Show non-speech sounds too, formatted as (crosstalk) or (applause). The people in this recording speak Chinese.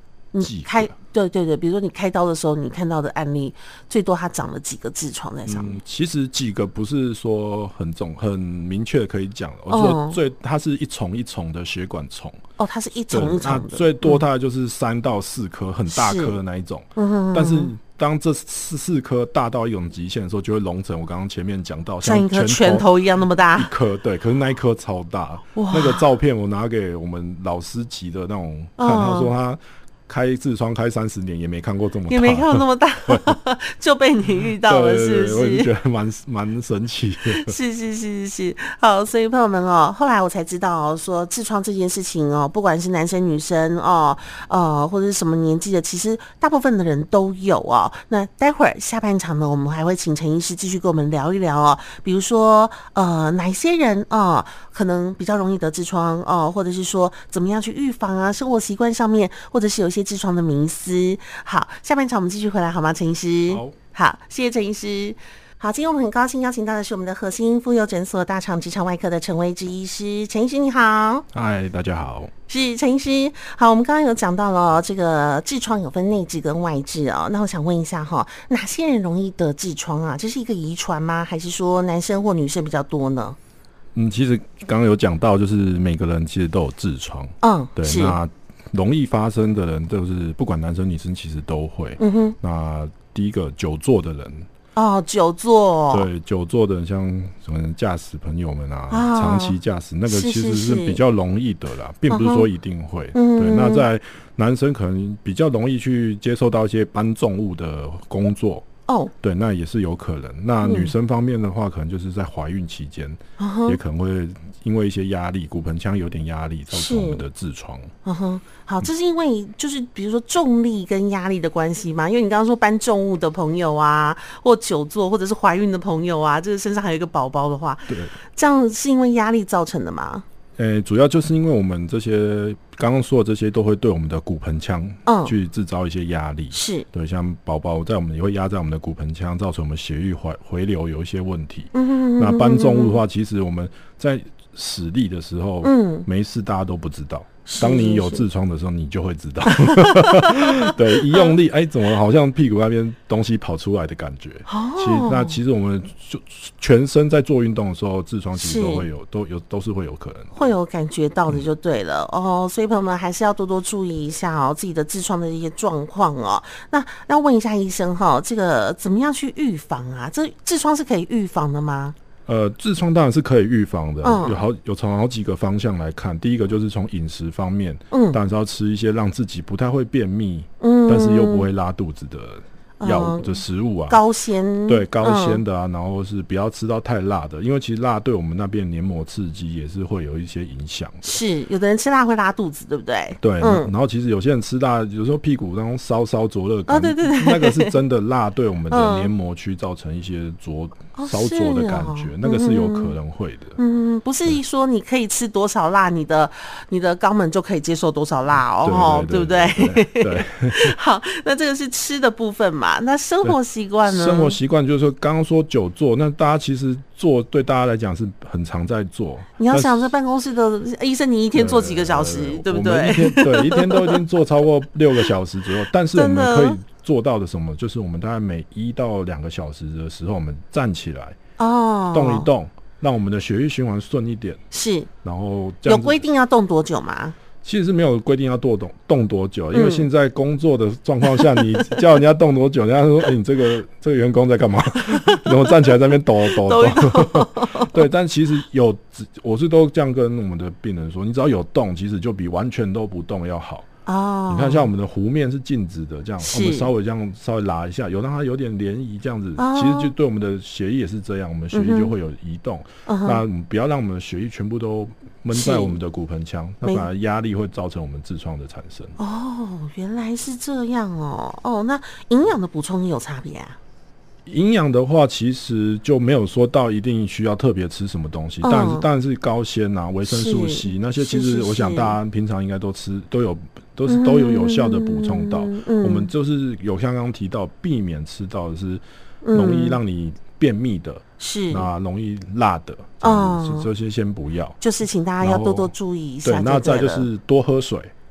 忌口开对对对，比如说你开刀的时候，你看到的案例最多它长了几个痔疮在上面。嗯，其实几个不是说很重、很明确可以讲的。我哦说最，它是一丛一丛的血管虫，哦，它是一对丛一，那丛的，最多大概就是三到四颗，很大是嗯颗的那一种。但是当这四四颗大到一种极限的时候，就会隆成我刚刚前面讲到像一颗拳拳头一样那么 (laughs) 一大。颗，对，可是那一颗超大。那个照片我拿给我们老师级的那种看，哦他说他开痔疮开三十年也没看过这么大，也没看过那么大， (laughs) 就被你遇到了， (laughs) 对是对不对，我已经是？觉得蛮蛮神奇 (laughs) 的。是是是是是，好，所以朋友们哦，后来我才知道哦，说痔疮这件事情哦，不管是男生女生哦，呃，或者是什么年纪的，其实大部分的人都有哦。那待会儿下半场呢，我们还会请陈医师继续跟我们聊一聊哦，比如说呃，哪一些人哦，可能比较容易得痔疮哦，或者是说怎么样去预防啊，生活习惯上面，或者是有一些痔疮的迷思。好，下半场我们继续回来好吗，陈医师？好好，谢谢陈医师。好，今天我们很高兴邀请到的是我们的核心妇幼诊所大肠直肠外科的陈维之医师，陈医师你好。嗨，大家好。是陈医师，好，我们刚刚有讲到了这个痔疮有分内痔跟外痔哦，那我想问一下哈、哪些人容易得痔疮啊？这是一个遗传吗？还是说男生或女生比较多呢？嗯，其实刚刚有讲到，就是每个人其实都有痔疮，嗯，对，是，那容易发生的人就是不管男生女生，其实都会。嗯哼，那第一个久坐的人，哦，久坐，，对久坐的人，像什么驾驶朋友们啊，啊长期驾驶那个是其实是是是比较容易的啦，并不是嗯说哼一定会。嗯对，那在男生可能比较容易去接受到一些搬重物的工作，哦，对，那也是有可能。那女生方面的话，可能就是在怀孕期间，嗯哼也可能会因为一些压力，骨盆腔有点压力，造成我们的痔疮。嗯哼，好，这是因为就是比如说重力跟压力的关系嘛，因为你刚刚说搬重物的朋友啊，或久坐，或者是怀孕的朋友啊，就是身上还有一个宝宝的话，对，这样是因为压力造成的嘛？呃、主要就是因为我们这些刚刚说的这些，都会对我们的骨盆腔嗯去制造一些压力。是，对，像宝宝在我们也会压在我们的骨盆腔，造成我们血液回回流有一些问题。嗯那搬重物的话，其实我们在使力的时候，嗯，没事，大家都不知道。是当你有是痔疮的时候，你就 (laughs) 会知道。 (laughs) 对，一用力，哎、怎么好像屁股那边东西跑出来的感觉？哦，其实，那其实我们就全身在做运动的时候，痔疮其实是都会有，都有都是会有可能。会有感觉到的就对了、哦，所以朋友们还是要多多注意一下哦，自己的痔疮的一些状况哦。那那问一下医生哈、这个怎么样去预防啊？这痔疮是可以预防的吗？呃，痔疮当然是可以预防的，嗯有好有从好几个方向来看。第一个就是从饮食方面，嗯当然是要吃一些让自己不太会便秘，嗯，但是又不会拉肚子的药、嗯的食物啊。高纤，对高纤嗯的啊，然后是不要吃到太辣的，因为其实辣对我们那边黏膜刺激也是会有一些影响的。是有的人吃辣会拉肚子，对不对？对，嗯然后其实有些人吃辣，有时候屁股那种烧烧灼热感，啊对对那个是真的辣，对我们嗯的黏膜区造成一些灼、哦烧灼的感是觉哦，那个是有可能会的。嗯，不是说你可以吃多少辣，你的你的肛门就可以接受多少辣哦，对不对对？对对 (laughs) 对，好，那这个是吃的部分嘛，那生活习惯呢？生活习惯就是说，刚刚说久坐，那大家其实坐对大家来讲是很常在坐。你要但是想，这办公室的医生，你一天做几个小时，对不呃我们一对？天 (laughs) 对一天都已经做超过六个小时左右，但是我真们的可以做到的什么，就是我们大概每一到两个小时的时候，我们站起来哦，动一，动，让我们的血液循环顺一点。是然后这有样子规定要动多久吗？其实是没有规定要多动动多久，啊因为嗯现在工作的状况下， (laughs) 你叫人家动多久，人家说：“哎、你这个这个员工在干嘛？” (laughs) 然后站起来在那边抖抖抖一抖。 (laughs) 对，但其实有，我是都这样跟我们的病人说：，你只要有动，其实就比完全都不动要好。哦，你看，像我们的湖面是静止的，这样是我们稍微这样稍微拉一下，有让它有点涟漪，这样子，哦其实就对我们的血液也是这样，我们血嗯哼液就会有移动。嗯哼那我们不要让我们的血液全部都闷在是我们的骨盆腔，那没反而压力会造成我们痔疮的产生。哦，原来是这样哦，哦，那营养的补充也有差别啊？营养的话，其实就没有说到一定需要特别吃什么东西，嗯当然是当然是高纤啊、维生素是 C 那些，其是是实我想是大家平常应该都吃都有都是都有有效的补充到。嗯嗯我们就是有像刚刚提到，避免吃到的是嗯容易让你便秘的，是那容易辣的，嗯这样嗯子哦这些先不要。就是请大家要然后多多注意一下对，就那再就对了是多喝水。